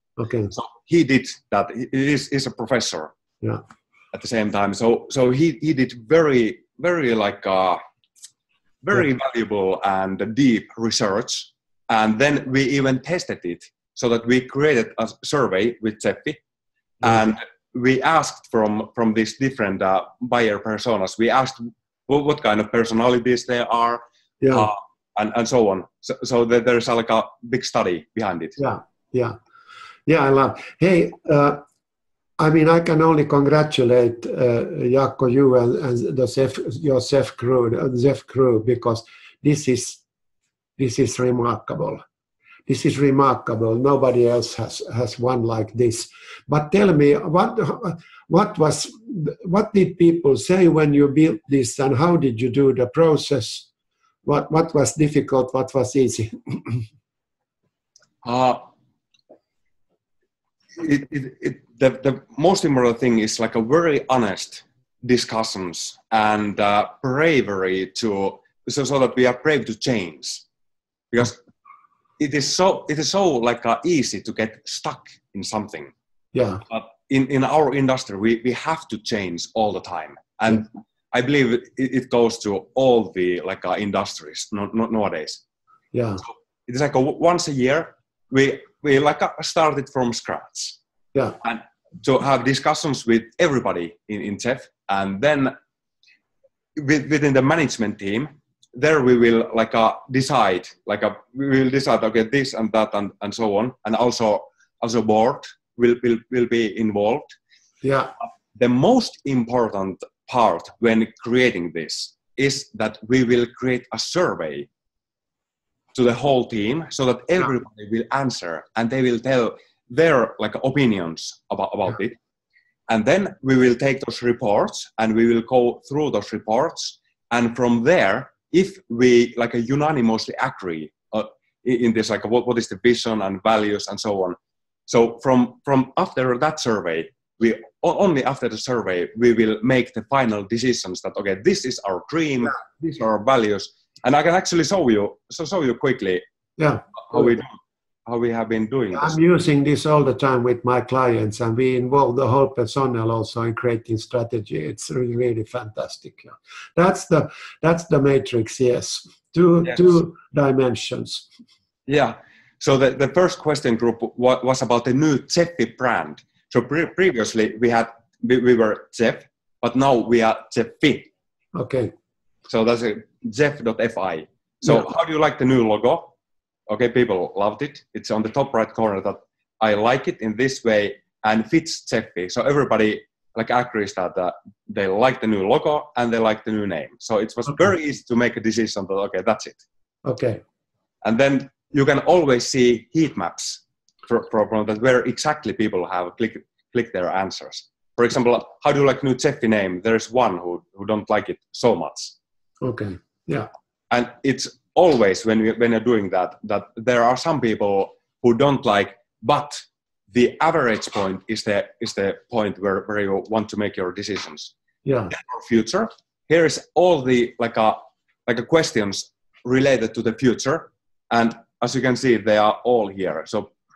Okay. so he did that he is, is a professor Yeah. at the same time so so he, he did very very like uh, very valuable and deep research. And then we even tested it so that we created a survey with Zeffi. And we asked from from these different uh, buyer personas. We asked what, what kind of personalities they are? Yeah. uh, and, and so on. So, so that there's uh, like a big study behind it. Yeah, yeah, yeah. I love. Hey, uh, I mean, I can only congratulate uh, you and, and the Zef, your Zef crew, Zef crew, because this is this is remarkable. This is remarkable. Nobody else has has one like this. But tell me, what what was what did people say when you built this, and how did you do the process? What what was difficult? What was easy? Uh, it, it, it, the, the most important thing is like a very honest discussions and uh, bravery to so, so that we are brave to change. Because it is so it is so like uh, easy to get stuck in something. Yeah, but in, in our industry we, we have to change all the time. And i believe it, it goes to all the like uh, industries no, no, nowadays. Yeah, it is like a, once a year we we like uh, started from scratch yeah. and to have discussions with everybody in, in Zef and then with, within the management team there we will like uh, decide like uh, we will decide okay this and that and, and so on and also also board will, will will be involved Yeah. the most important part when creating this is that we will create a survey to the whole team so that everybody will answer and they will tell their like opinions about, about it. And then we will take those reports and we will go through those reports. And from there if we like unanimously agree uh, in this like what, what is the vision and values and so on. So from from after that survey we only after the survey we will make the final decisions that okay this is our dream these are our values. And i can actually show you so show you quickly Yeah. how we do, how we have been doing I'm using this all the time with my clients, and we involve the whole personnel also in creating strategy. It's really, really fantastic. Yeah. That's the that's the matrix. Yes, two Yes. two dimensions. Yeah. So the, the first question group was about the new Zeffi brand. So pre- previously we had we, we were Zef, but now we are Zeffi. Okay. So that's a Zef.fi. So Yeah. how do you like the new logo? Okay, people loved it. It's on the top right corner that I like it in this way and fits Zeffi. So everybody like agrees that uh, they like the new logo and they like the new name. So it was Okay. very easy to make a decision that okay, that's it. Okay. and then you can always see heat maps for, for, from that where exactly people have click click their answers. For example, how do you like new Zeffi name? There's one who, who don't like it so much, Okay. Yeah. and it's always when you, when you're doing that that there are some people who don't like, but the average point is the is the point where, where you want to make your decisions Yeah. future. Here is all the like a like a questions related to the future, and as you can see, they are all here. So